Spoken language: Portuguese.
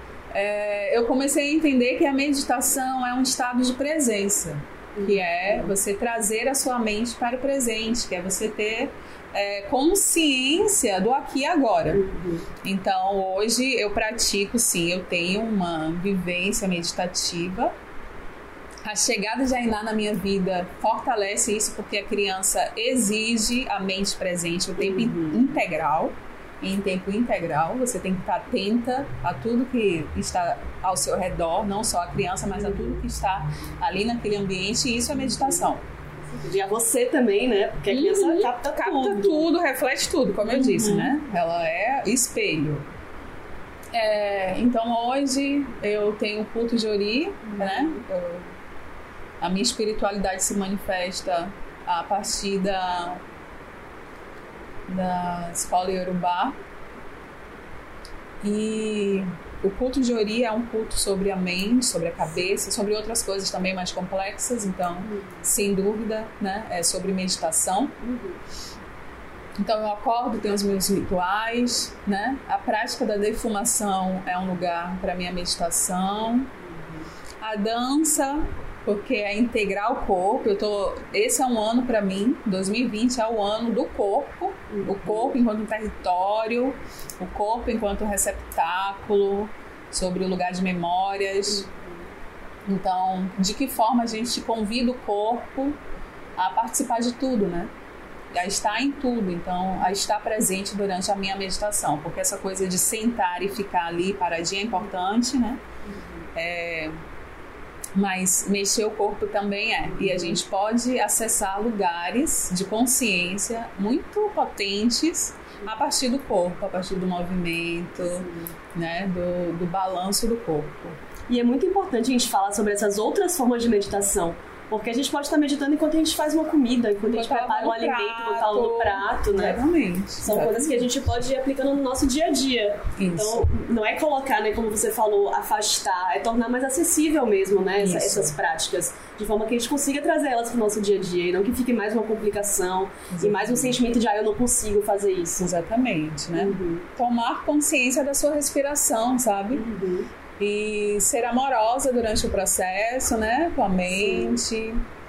É, eu comecei a entender que a meditação é um estado de presença, que é você trazer a sua mente para o presente, que é você ter é, consciência do aqui e agora. Então, hoje eu pratico, sim, eu tenho uma vivência meditativa. A chegada de Ainá na minha vida fortalece isso porque a criança exige a mente presente o tempo Uhum. integral. Em tempo integral, você tem que estar atenta a tudo que está ao seu redor, não só a criança, mas a tudo que está ali naquele ambiente, e isso é meditação. E a você também, né? Porque a criança Uhum. capta, Capta tudo. tudo. reflete tudo, como eu disse, né? Ela é espelho. É, então hoje eu tenho o culto de Ori, né? Eu- a minha espiritualidade se manifesta a partir da, da escola Yorubá. E o culto de Ori é um culto sobre a mente, sobre a cabeça, sobre outras coisas também mais complexas, então, sem dúvida, né? É sobre meditação. Uhum. Então eu acordo, tenho os meus rituais, né? A prática da defumação é um lugar para minha meditação. A dança, porque é integrar o corpo. Eu tô, esse é um ano para mim, 2020 é o ano do corpo, o corpo enquanto território, o corpo enquanto receptáculo, sobre o lugar de memórias. Então, de que forma a gente convida o corpo a participar de tudo, né? a estar em tudo, então a estar presente durante a minha meditação, porque essa coisa de sentar e ficar ali paradinha é importante, né? É, mas mexer o corpo também é. E a gente pode acessar lugares de consciência muito potentes a partir do corpo, a partir do movimento, né? Do, do balanço do corpo. E é muito importante a gente falar sobre essas outras formas de meditação. Porque a gente pode estar meditando enquanto a gente faz uma comida, enquanto a gente Botar prepara um alimento, botar no prato, né? Exatamente. São coisas que a gente pode ir aplicando no nosso dia a dia. Isso. Então, não é colocar, né, como você falou, afastar, é tornar mais acessível mesmo, né, essa- essas práticas. De forma que a gente consiga trazer elas para o nosso dia a dia e não que fique mais uma complicação e mais um sentimento de, ah, eu não consigo fazer isso. Exatamente, né? Uhum. tomar consciência da sua respiração, sabe? Uhum. E ser amorosa durante o processo, né? Com a mente.